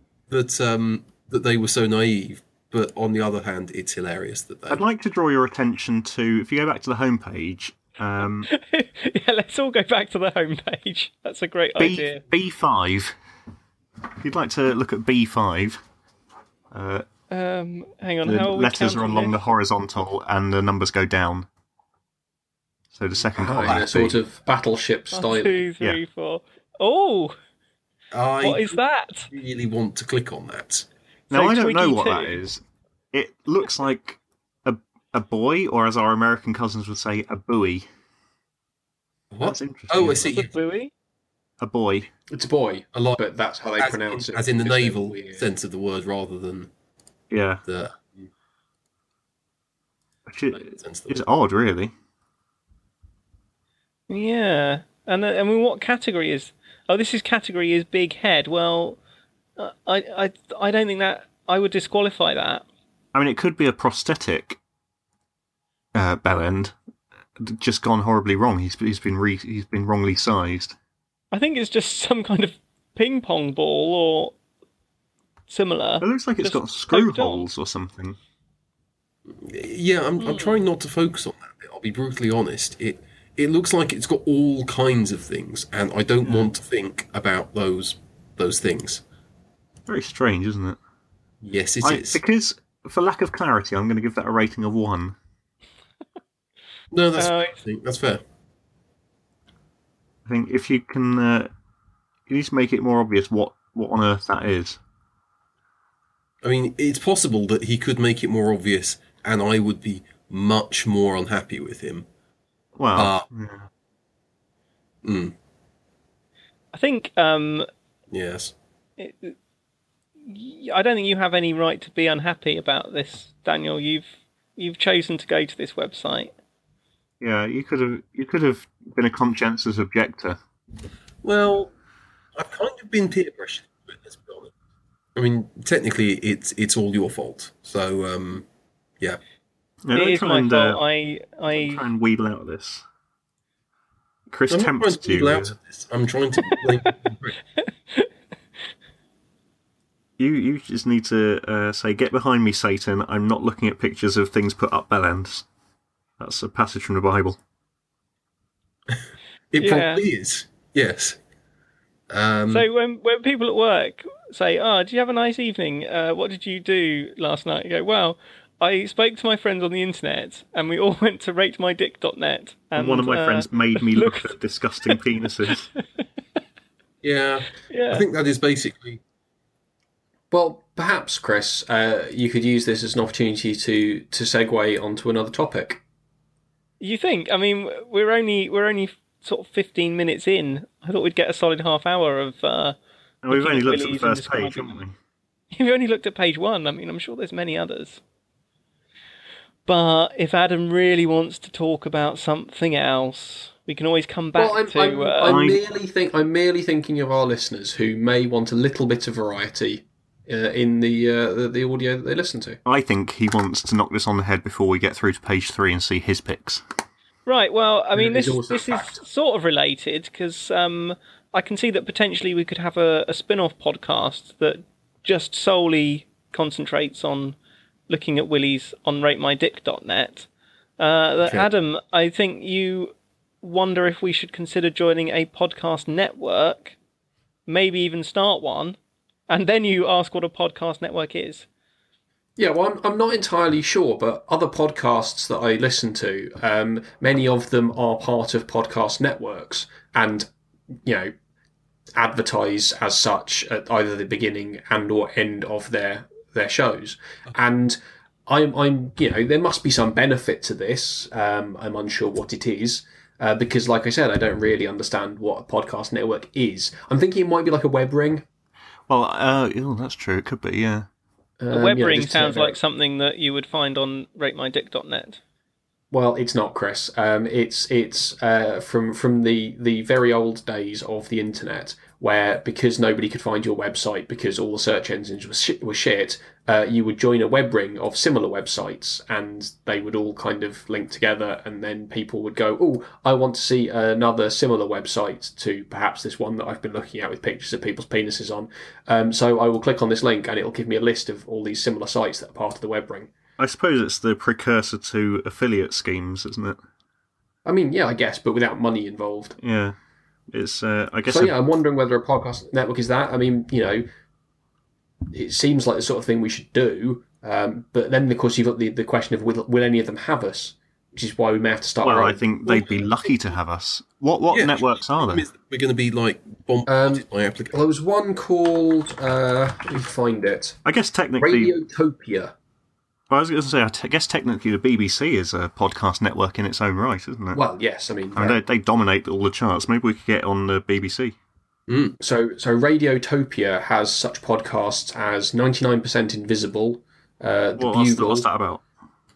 that um that they were so naive. But on the other hand, it's hilarious that they. I'd like to draw your attention to if you go back to the homepage, um, yeah, let's all go back to the homepage. That's a great Oh, B idea. B five. If you'd like to look at B five, uh, Um, hang on, the how are we letters are counting along the this? horizontal and the numbers go down. So the second Oh, column in a is B. sort of battleship style. One, two, Yeah. three, four. Oh, I what is that? really want to click on that. Now So I don't know Twiggy what that two. is. it looks like a a boy, or as our American cousins would say, a buoy. What? That's interesting. Oh, I What's see. a buoy? A boy. It's boy, A lot, but that's how they as, pronounce in, it. as in the because they're naval weird. sense of the word, rather than Yeah. the Which i- sense. Of the is word. odd, really. Yeah, and then- I mean, what category is? Oh, this is category is big head. Well, uh, I I I don't think that I would disqualify that. I mean, it could be a prosthetic uh, bell end, just gone horribly wrong. He's he's been re, he's been wrongly sized. I think it's just some kind of ping pong ball or similar. It looks like it's Just got screw poked on. holes or something. Yeah, I'm, I'm trying not to focus on that. bit, I'll be brutally honest. It it looks like it's got all kinds of things, and I don't want to think about those those things. Very strange, isn't it? Yes, it is. I- because for lack of clarity, I'm going to give that a rating of one. No, that's Uh, I think that's fair. I think if you can, uh, you need to make it more obvious what what on earth that is. I mean, it's possible that he could make it more obvious, and I would be much more unhappy with him. Well, Uh, yeah. Mm, I think um, yes. it, y- I don't think you have any right to be unhappy about this, Daniel. You've you've chosen to go to this website. yeah, you could have you could have been a conscientious objector. Well, I've kind of been peer pressured. to it, Let's be honest. I mean, technically, it's it's all your fault. So, um, yeah. Yeah, it don't is try my and, fault. uh, I try I and wheedle out of this. Chris I'm not trying tempts to wheedle you. out of this. I'm trying to blame. You you just need to uh, say, "Get behind me, Satan! I'm not looking at pictures of things put up bell ends." That's a passage from the Bible. It Yeah. probably is. Yes. Um, so when when people at work say, "Ah, do you have a nice evening? Uh, what did you do last night?" You go, "Well." I spoke to my friends on the internet, and we all went to ratemydick.net. And One of my uh, friends made me look looked- at disgusting penises. yeah, Yeah. I think that is basically. Well, perhaps Chris, uh, you could use this as an opportunity to to segue onto another topic. You think? I mean, we're only we're only sort of fifteen minutes in. I thought we'd get a solid half hour of. Uh, And we've Looking only at looked at the willies and first page, describing haven't we? we only looked at page one. I mean, I'm sure there's many others. But if Adam really wants to talk about something else, we can always come back Well, I'm, to. I'm, uh, I'm I- merely think I'm merely thinking of our listeners who may want a little bit of variety uh, in the, uh, the the audio that they listen to. I think he wants to knock this on the head before we get through to page three and see his picks. Right. Well, I mean, It's this also a this is fact. sort of related because um, I can see that potentially we could have a, a spin-off podcast that just solely concentrates on looking at willies on RateMyDick.net. Uh, that Okay. Adam, I think you wonder if we should consider joining a podcast network, maybe even start one, and then you ask what a podcast network is. Yeah, well, I'm, I'm not entirely sure, but other podcasts that I listen to, um, many of them are part of podcast networks and, you know, advertise as such at either the beginning and or end of their their shows. And I'm, I'm, you know, there must be some benefit to this. Um, I'm unsure what it is. Uh, because, like I said, I don't really understand what a podcast network is. I'm thinking it might be like a web ring. Well, uh, oh, that's true. It could be, yeah. A Um, web yeah, ring just- sounds like something that you would find on RateMyDick.net. Well, it's not, Chris. Um, it's it's uh, from from the the very old days of the internet, where because nobody could find your website because all the search engines were shit, were shit uh, you would join a web ring of similar websites, and they would all kind of link together, and then people would go, "Oh, I want to see another similar website to perhaps this one that I've been looking at with pictures of people's penises on." Um, so I will click on this link, and it will give me a list of all these similar sites that are part of the web ring. I suppose it's the precursor to affiliate schemes, isn't it? I mean, yeah, I guess, but without money involved. Yeah. It's, uh, I guess, So a- yeah, I'm wondering whether a podcast network is that. I mean, you know, it seems like the sort of thing we should do. Um, but then, of course, you've got the, the question of will, will any of them have us, which is why we may have to start. well, our I own. think they'd be lucky to have us. What what Yeah. networks are there? Is that We're going to be like bombarded by applications. Well, there was one called uh, let me find it I guess technically, Radiotopia. Well, I was going to say, I t- guess technically the BBC is a podcast network in its own right, isn't it? Well, yes, I mean, I mean, they, they dominate all the charts. Maybe we could get on the BBC. so so Radiotopia has such podcasts as 99% Invisible, uh, The What, what's, the- Bugle. what's that about?